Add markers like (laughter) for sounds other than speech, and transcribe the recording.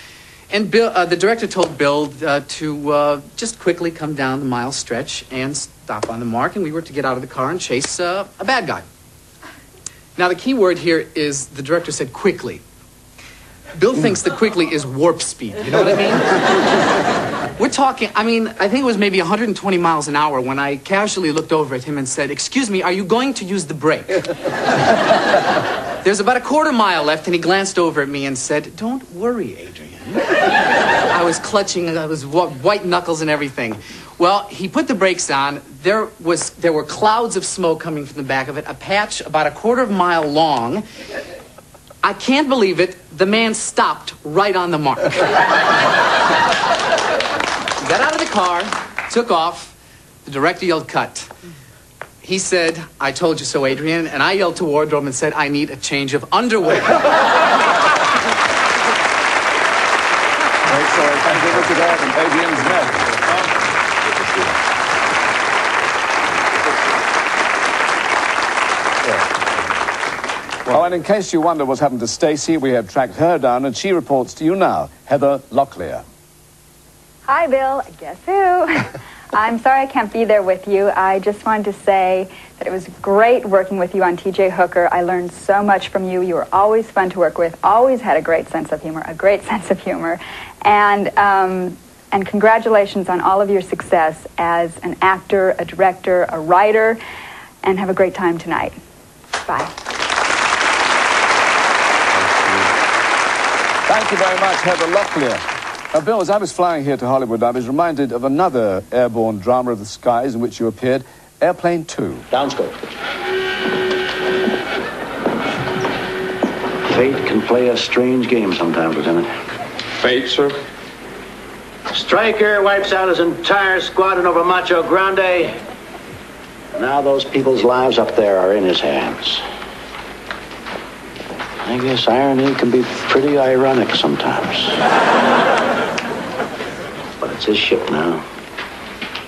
and Bill, uh, the director told Bill uh, to uh, just quickly come down the mile stretch and stop on the mark, and we were to get out of the car and chase uh, a bad guy. Now, the key word here is the director said quickly. Bill thinks that quickly is warp speed. You know what I mean? (laughs) We're talking, I mean, I think it was maybe 120 miles an hour when I casually looked over at him and said, Excuse me, are you going to use the brake? There's about a quarter mile left, and he glanced over at me and said, Don't worry, Adrian. I was clutching, I was white knuckles and everything. Well, he put the brakes on. There was there were clouds of smoke coming from the back of it, a patch about a quarter of a mile long. I can't believe it. The man stopped right on the mark. Got out of the car, took off. The director yelled, cut. He said, I told you so, Adrian. And I yelled to wardrobe and said, I need a change of underwear. (laughs) Great story. Thank you, Richard Herd and Adrian Zmed. Oh, and in case you wonder what's happened to Stacy, we have tracked her down, and she reports to you now, Heather Locklear. Hi, Bill. Guess who? (laughs) I'm sorry I can't be there with you. I just wanted to say that it was great working with you on TJ Hooker. I learned so much from you. You were always fun to work with, always had a great sense of humor, a great (laughs) sense of humor. And, um, and congratulations on all of your success as an actor, a director, a writer, and have a great time tonight. Bye. Thank you very much, Heather Locklear. Now, Bill, as I was flying here to Hollywood, I was reminded of another airborne drama of the skies in which you appeared, Airplane 2. Downscope. Fate can play a strange game sometimes, Lieutenant. Fate, sir? Stryker wipes out his entire squadron over Macho Grande. Now those people's lives up there are in his hands. I guess irony can be pretty ironic sometimes. (laughs) his ship now.